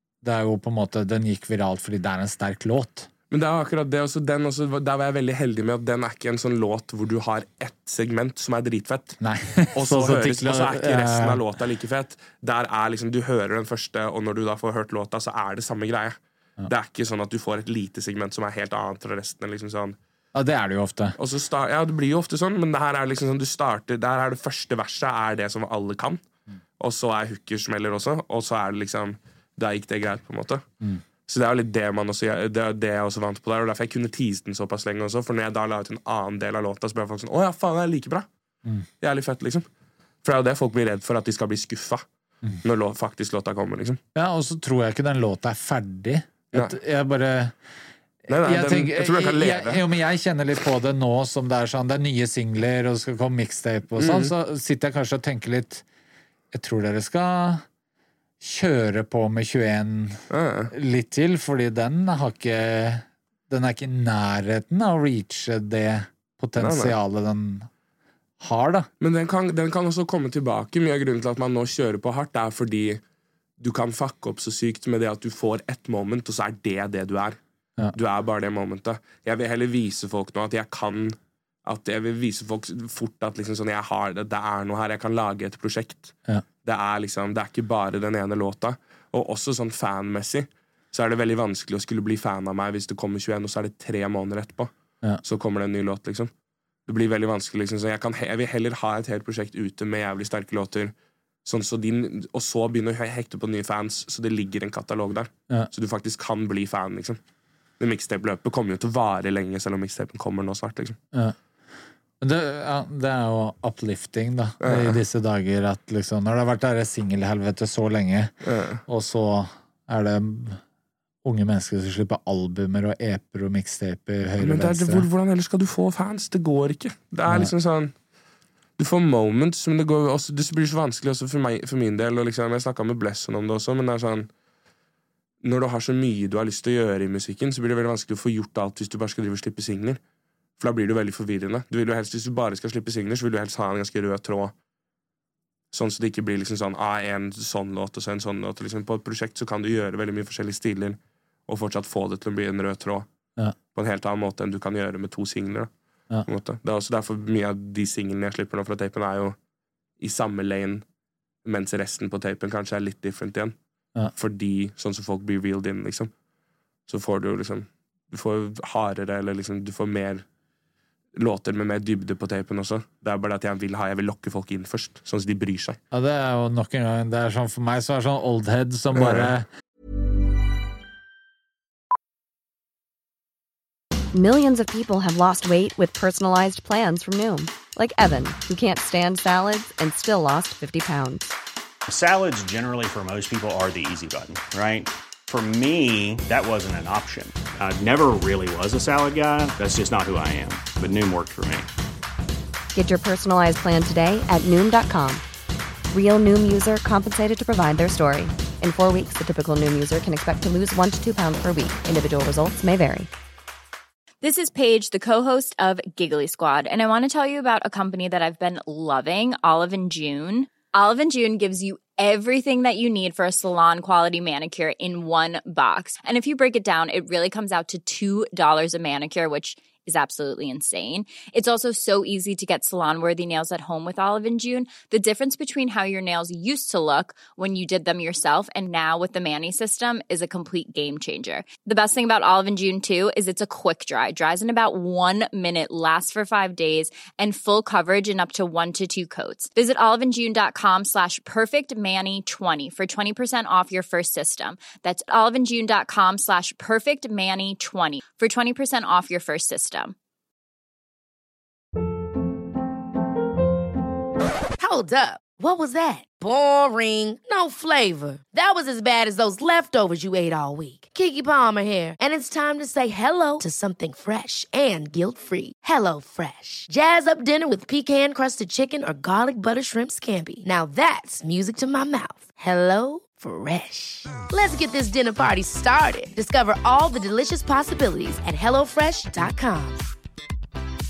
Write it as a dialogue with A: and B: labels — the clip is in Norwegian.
A: Det er jo på en måte Den gikk viralt fordi det er en sterk låt.
B: Men det er akkurat det også, den også, der var jeg veldig heldig med at den er ikke en sånn låt hvor du har ett segment som er dritfett. Og så, høres, og så er ikke resten av låta like fett. Der er liksom, Du hører den første, og når du da får hørt låta, så er det samme greie. Det er ikke sånn at du får et lite segment som er helt annet fra resten. Liksom sånn.
A: Ja, det er det jo ofte.
B: Og så sta- ja, det blir jo ofte sånn, men det her er liksom sånn du starter Der er det første verset er det som alle kan. Og så er hooker smeller også, og så er det liksom Da gikk det greit, på en måte. Så det er jo litt det man også Det er det jeg også vant på der, og derfor jeg kunne tease den såpass lenge også. For når jeg da la ut en annen del av låta, så ble folk sånn Å ja, faen, det er like bra. Jævlig fett, liksom. For det er jo det folk blir redd for, at de skal bli skuffa. Når lå, faktisk låta kommer, liksom.
A: Ja, og så tror jeg ikke den låta er ferdig. Jeg, jeg bare
B: Nei, nei,
A: jeg,
B: den,
A: tenker-
B: jeg tror den kan leve.
A: Jeg, jo, men jeg kjenner litt på det nå som det er sånn Det er nye singler, og det skal komme mixtape og
B: Mm.
A: sånn, så sitter jeg kanskje og tenker litt Jeg tror dere skal kjøre på med 21
B: Ja,
A: litt til, fordi den har ikke Den er ikke i nærheten av å reache det potensialet den har, da.
B: Men den kan, den kan også komme tilbake. Mye av grunnen til at man nå kjører på hardt, er fordi du kan fucke opp så sykt med det at du får ett moment, og så er det det du er.
A: Ja.
B: Du er bare det momentet. Jeg vil heller vise folk nå at jeg kan At jeg vil vise folk fort at liksom sånn, jeg har det, det er noe her. Jeg kan lage et prosjekt.
A: Ja.
B: Det er liksom, det er ikke bare den ene låta. Og også sånn fanmessig så er det veldig vanskelig å skulle bli fan av meg hvis det kommer 21, og så er det tre måneder etterpå.
A: Ja.
B: Så kommer det en ny låt, liksom. Det blir veldig vanskelig. Liksom. Så jeg, kan, jeg vil heller ha et helt prosjekt ute med jævlig sterke låter, sånn så de, og så begynne å hekte på nye fans, så det ligger en katalog der.
A: Ja.
B: Så du faktisk kan bli fan, liksom. Det mixtape-løpet kommer jo til å vare lenge, selv om mixtapen kommer nå snart. liksom.
A: Det, ja, det er jo uplifting, da, i disse dager. At liksom, når det har vært dette singelhelvetet så lenge, og så er det unge mennesker som slipper albumer og eper og mixtaper høyre og venstre.
B: hvor, hvordan ellers skal du få fans? Det går ikke. Det er liksom sånn Du får moments, men det, går også, det blir så vanskelig også for, meg, for min del. Og liksom, jeg snakka med Blesson om det også, men det er sånn Når du har så mye du har lyst til å gjøre i musikken, så blir det veldig vanskelig å få gjort alt hvis du bare skal drive og slippe singler. For da blir det veldig forvirrende. Du vil jo helst, Hvis du bare skal slippe singler, så vil du helst ha en ganske rød tråd. Sånn så det ikke blir liksom sånn ah, en sånn låt og så en sånn låt. Liksom, på et prosjekt så kan du gjøre veldig mye forskjellige stiler og fortsatt få det til å bli en rød tråd
A: Ja.
B: på en helt annen måte enn du kan gjøre med to singler.
A: Ja.
B: På en måte. Det er også derfor mye av de singlene jeg slipper nå fra tapen, er jo i samme lane, mens resten på tapen kanskje er litt different igjen.
A: Ja.
B: Fordi sånn som folk blir reeled in, liksom. Så får du jo liksom Du får hardere, eller liksom Du får mer låter med mer dybde på tapen også. Det er bare det at jeg vil ha Jeg vil lokke folk inn først, sånn at de bryr seg.
A: Ja, det er jo nok en gang Det er sånn for meg så er det sånn oldhead som bare
C: Millions of people have lost weight with personalized plans from Noom, like Evan, who can't stand salads and still lost 50 pounds.
D: Salads, generally, for most people, are the easy button, right? For me, that wasn't an option. I never really was a salad guy. That's just not who I am. But Noom worked for me.
C: Get your personalized plan today at Noom.com. Real Noom user compensated to provide their story. In four weeks, the typical Noom user can expect to lose one to two pounds per week. Individual results may vary.
E: This is Paige, the co-host of Giggly Squad, and I want to tell you about a company that I've been loving, Olive and June. Olive and June gives you everything that you need for a salon quality manicure in one box. And if you break it down, it really comes out to $2 a manicure, which is absolutely insane. It's also so easy to get salon worthy nails at home with Olive and June. The difference between how your nails used to look when you did them yourself and now with the Manny system is a complete game changer. The best thing about Olive and June too is it's a quick dry. Dries in about one minute, lasts for five days, and full coverage in up to one to two coats. Visit oliveandjune.com slash perfectmanny20 for 20% off your first system. That's oliveandjune.com slash perfectmanny20 for 20% off your first system.
F: Hold up. What was that? Boring. No flavor. That was as bad as those leftovers you ate all week. Kiki Palmer here, and it's time to say hello to something fresh and guilt-free. Hello Fresh. Jazz up dinner with pecan-crusted chicken or garlic butter shrimp scampi. Now that's music to my mouth. Hello Fresh. Let's get this dinner party started. Discover all the delicious possibilities at hellofresh.com.